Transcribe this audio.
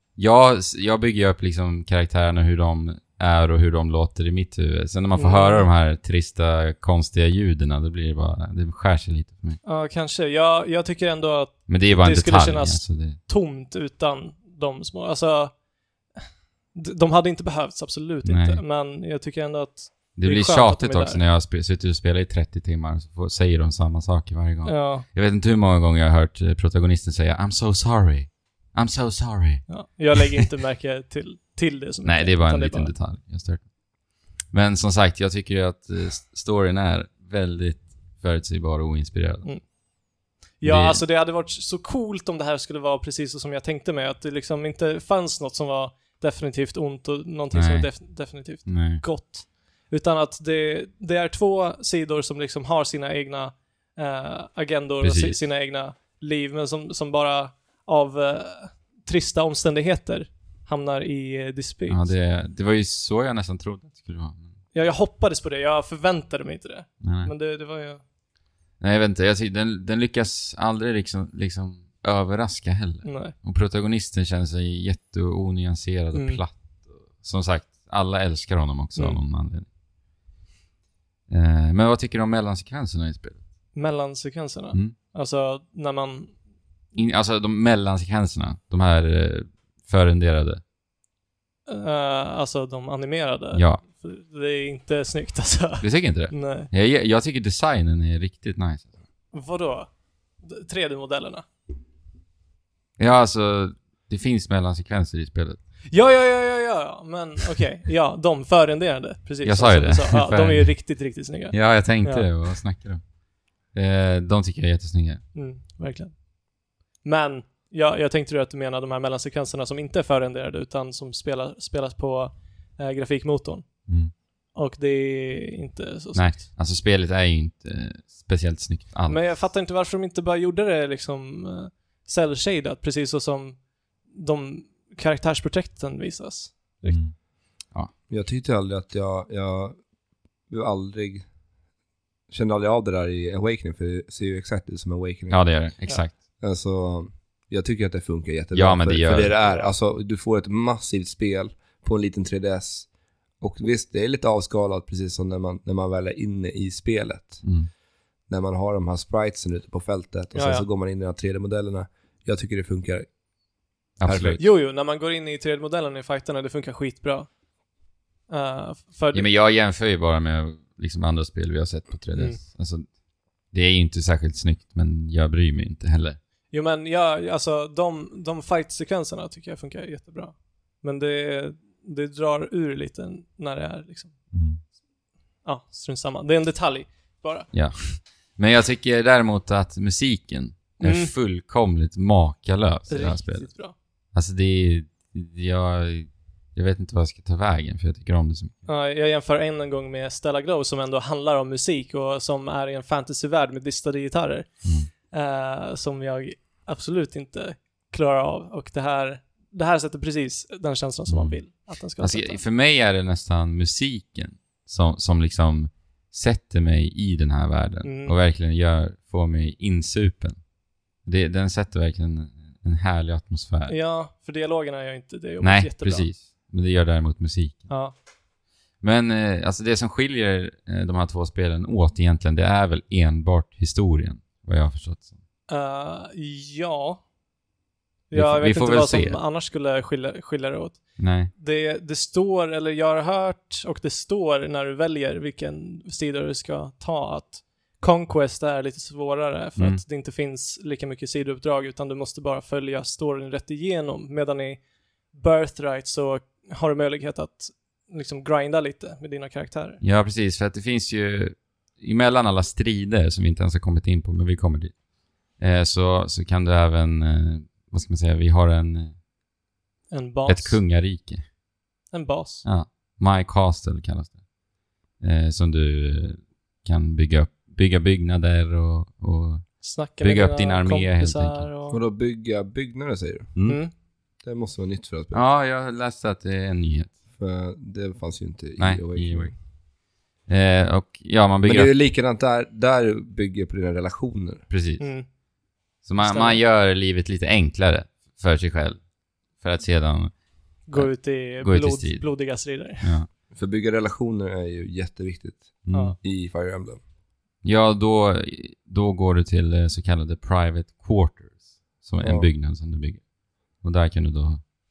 Jag, jag bygger upp liksom karaktärerna, hur de är och hur de låter i mitt huvud. Sen när man får Mm. höra de här trista, konstiga ljuden, då blir det bara... Det skär sig lite för mig. Ja, kanske. Jag, jag tycker ändå att Men det är bara Det en skulle detalj. kännas- Alltså det, tomt utan de små. Alltså, d- de hade inte behövts, absolut Nej. inte. Men jag tycker ändå att... det är blir skönt att de tjatigt är också där. när jag sp- sitter och spelar i 30 timmar, så får, säger de samma saker varje gång. Ja, Jag vet inte hur många gånger jag har hört eh, protagonisten säga I'm so sorry. I'm so sorry. ja. Jag lägger inte märke till, till det. Som Nej, det är bara en utan liten detalj. Jag stör. Men som sagt, jag tycker ju att eh, s- storyn är väldigt förutsägbar och oinspirerad. Ja, Det- alltså det hade varit så coolt om det här skulle vara precis så som jag tänkte mig. Att det liksom inte fanns något som var definitivt ont och någonting som Nej. var def- definitivt Nej. gott. Utan att det, det är två sidor som liksom har sina egna eh, agendor och Precis. si- sina egna liv, men som, som bara av eh, trista omständigheter hamnar i eh, dispyt. Ja, det, det var ju så jag nästan trodde att det skulle vara. Men, jag, jag hoppades på det, jag förväntade mig inte det. nej, nej. Men det, det var ju... nej, jag vet inte. Jag, ser- den, den lyckas aldrig liksom, liksom överraska heller. Nej. Och protagonisten känner sig jätteonyanserad och Mm. platt. Som sagt, alla älskar honom också av Mm. någon anledning. Eh, men vad tycker du om mellansekvenserna i spelet? Mellansekvenserna. Mm. Alltså, när man... In, alltså de mellansekvenserna, de här eh, förenderade. eh, alltså, de animerade. Ja, För Det är inte snyggt alltså. du tycker inte det? Nej. Jag, jag tycker designen är riktigt nice. Vadå? D- 3D-modellerna? Ja, alltså det finns mellansekvenser i spelet. Ja, ja, ja, ja, ja, ja, men okej. Ja, de förenderade. Precis. Jag sa ju som du Ja, det. de är ju Förenderade. riktigt, riktigt snygga. Ja, jag tänkte Ja. det. Vad snackar du om? Eh, de tycker jag är jättesnygga. Mm, verkligen. Men jag, jag tänkte ju att du menar de här mellansekvenserna som inte är förenderade utan som spelar, spelas på eh, grafikmotorn. Mm. Och det är inte så Nej, snyggt. alltså spelet är ju inte eh, speciellt snyggt alls. Men jag fattar inte varför de inte bara gjorde det liksom eh, cell-shadat, precis så som de karaktärsprojekten visas. Mm. Jag tyckte aldrig att jag, jag, jag aldrig, kände aldrig av det där i Awakening, för det ser ju exakt ut som Awakening. Ja, det är det. Exakt. Alltså, jag tycker att det funkar jättebra. Ja, men det för, gör för det det. det är. Alltså, du får ett massivt spel på en liten 3DS. Och visst, det är lite avskalat precis som när man, när man väl är inne i spelet. Mm. När man har de här spritesen ute på fältet och Ja, sen ja. så går man in i de här 3D-modellerna. Jag tycker det funkar. Absolut. Perfekt. Jo, jo, när man går in i 3D-modellen i fighterna, det funkar skitbra. Eh, för Ja, men jag jämför ju bara med liksom, andra spel vi har sett på 3DS. Mm. Alltså, det är ju inte särskilt snyggt, men jag bryr mig inte heller. Jo men jag, alltså de, de fight-sekvenserna tycker jag funkar jättebra. Men det, det drar ur lite när det är liksom, Mm. ja, strunt samma. Det är en detalj bara. Men jag tycker däremot att musiken är Mm. fullkomligt makalös i det här spelet. Riktigt bra. Alltså det är... Jag, jag vet inte vad jag ska ta vägen, för jag tycker om det så mycket. Ja, jag jämför än en gång med Stella Glow som ändå handlar om musik och som är i en fantasyvärld med distade gitarrer. Mm. Eh, som jag absolut inte klarar av. Och det här, det här sätter precis den känslan som man Mm. vill att den ska Alltså, sätta. för mig är det nästan musiken som, som liksom sätter mig i den här världen Mm. och verkligen gör, får mig insupen. Det, den sätter verkligen en härlig atmosfär. Ja, för dialogerna gör inte det jobbet Nej, jättebra. precis. Men det gör däremot musiken. Ja, Men eh, alltså det som skiljer eh, de här två spelen åt egentligen, det är väl enbart historien, vad jag har förstått. som. Eh, ja. Vi Ja, får- jag vi vet får inte väl vad se. som annars skulle skilja, skilja det åt. Nej. Det, det står, eller jag har hört, och det står när du väljer vilken sida du ska ta att Conquest är lite svårare för Mm. att det inte finns lika mycket sidouppdrag utan du måste bara följa storyn rätt igenom. Medan i Birthright så har du möjlighet att liksom grinda lite med dina karaktärer. Ja, precis. För att det finns ju... Emellan alla strider som vi inte ens har kommit in på, men vi kommer dit, eh, så, så kan du även... Eh, vad ska man säga? Vi har en, En bas. ett kungarike. En bas. My Castle kallas det. Eh, som du eh, kan bygga upp. Bygga byggnader och... och Snacka Bygga med upp dina din armé, helt kompisar enkelt. Och Och... då bygga byggnader säger du? Mm. Det måste vara nytt för att spela. Ja, jag läste att det är en nyhet. För det fanns ju inte i Nej, i E Awakening. Awakening. Eh, och ja, man Men bygger det är ju upp... likadant där, där du bygger på dina relationer. Precis. Mm. Så man, Stämmer. man gör livet lite enklare för sig själv. För att sedan... Gå ut i, Gå ut i blod, strid. blodiga strider. Ja. För bygga relationer är ju jätteviktigt Mm. Ja. i Fire Emblem. Ja, då, då går du till eh, så kallade private quarters, som är en Ja. byggnad som du bygger. Och där kan du då